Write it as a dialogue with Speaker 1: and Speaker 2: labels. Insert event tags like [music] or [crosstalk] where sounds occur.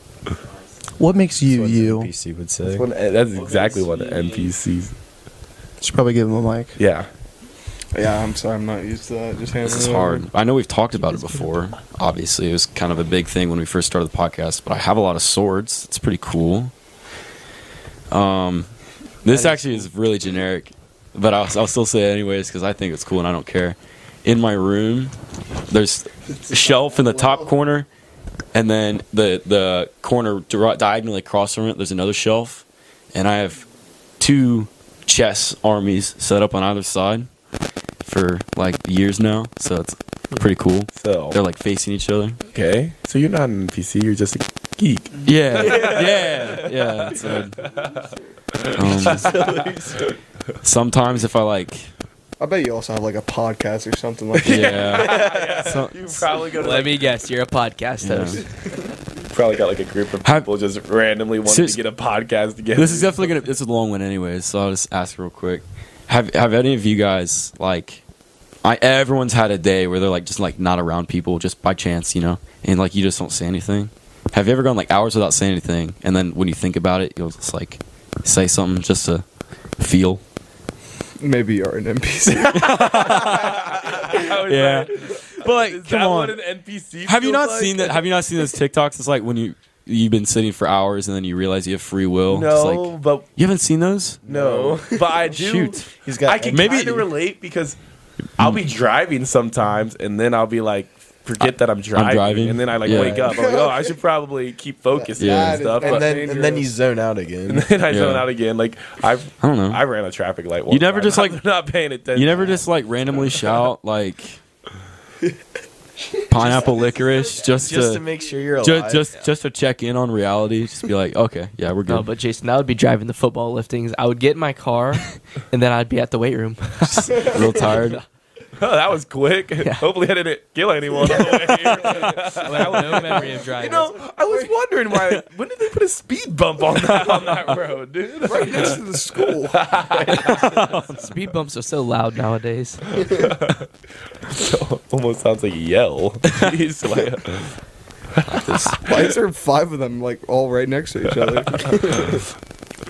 Speaker 1: what makes you you?
Speaker 2: PC would say.
Speaker 3: That's, what- eh, that's exactly what an NPCs.
Speaker 1: Should probably give him a mic.
Speaker 3: Yeah,
Speaker 4: Yeah, I'm sorry, I'm not used to that. Just handling
Speaker 5: This is
Speaker 4: it
Speaker 5: hard.
Speaker 4: over.
Speaker 5: I know we've talked about it before. Obviously, it was kind of a big thing when we first started the podcast. But I have a lot of swords. It's pretty cool. Um, this actually is really generic, but I'll, I'll still say it anyways because I think it's cool and I don't care. In my room, there's a shelf in the top corner, and then the the corner dir- diagonally across from it, there's another shelf, and I have two chess armies set up on either side for like years now, so it's pretty cool.
Speaker 3: so.
Speaker 5: They're like facing each other.
Speaker 3: okay. So you're not an NPC, you're just a geek.
Speaker 4: [laughs]
Speaker 5: Yeah, yeah, yeah. that's [laughs] what I- um, sometimes if I like,
Speaker 4: I bet you also have like a podcast or something like that.
Speaker 5: yeah,
Speaker 3: You probably, got,
Speaker 6: Let me guess, you're a podcast
Speaker 5: Yeah.
Speaker 6: host.
Speaker 3: [laughs] probably got like a group of people just randomly wanting
Speaker 5: Serious-
Speaker 3: to get a podcast together. [laughs]
Speaker 5: this is definitely gonna. It's a long one, anyways. So I'll just ask real quick. Have Have any of you guys like? I everyone's had a day where they're like just like not around people just by chance, you know, and like you just don't say anything. Have you ever gone like hours without saying anything, and then when you think about it, you'll just like say something just to feel.
Speaker 4: Maybe you're an NPC.
Speaker 5: [laughs] yeah, but like,
Speaker 3: Is
Speaker 5: come
Speaker 3: [laughs] that
Speaker 5: on.
Speaker 3: what an NPC
Speaker 5: Have you not
Speaker 3: feels like?
Speaker 5: seen that? Have you not seen those TikToks? It's like when you you've been sitting for hours and then you realize you have free will. It's
Speaker 3: No,
Speaker 5: like,
Speaker 3: but
Speaker 5: you haven't seen those.
Speaker 3: no, but I do.
Speaker 5: Shoot.
Speaker 3: [laughs] he's got. I can
Speaker 5: Maybe-
Speaker 3: kind of relate because I'll be driving sometimes, and then I'll be like, forget that I'm driving,
Speaker 5: driving.
Speaker 3: and then I like
Speaker 5: Yeah.
Speaker 3: wake up. I'm like, oh, I should probably keep focusing
Speaker 5: Yeah.
Speaker 3: and stuff. but-
Speaker 2: and then and then you zone out again.
Speaker 3: [laughs] and then I zone
Speaker 5: Yeah.
Speaker 3: out again. Like I've,
Speaker 5: I don't know.
Speaker 3: I ran a traffic light. One
Speaker 5: You never
Speaker 3: time.
Speaker 5: just, like-
Speaker 3: [laughs] I'm not paying attention.
Speaker 5: You never just like randomly shout like pineapple licorice just,
Speaker 2: just to
Speaker 5: to,
Speaker 2: make sure you're alive.
Speaker 5: just just just to check in on reality. Just be like, okay, yeah, we're good.
Speaker 6: No, but Jason, I would be driving the football liftings. I would get in my
Speaker 3: [laughs]
Speaker 6: car, and then I'd be at the weight room.
Speaker 5: [laughs] real
Speaker 6: [laughs]
Speaker 5: tired.
Speaker 3: Oh, that was quick. Hopefully, I didn't kill [laughs] anyone. on the way here.
Speaker 6: no memory of driving.
Speaker 3: you know, I was wondering why. When did they put a speed bump on that on [laughs] that road, dude?
Speaker 4: right next to the school.
Speaker 6: speed bumps are so loud nowadays.
Speaker 3: [laughs] Almost sounds like a [laughs] yell. Jeez, like-
Speaker 4: Why is there five of them like all right next to each
Speaker 5: [laughs]
Speaker 4: other?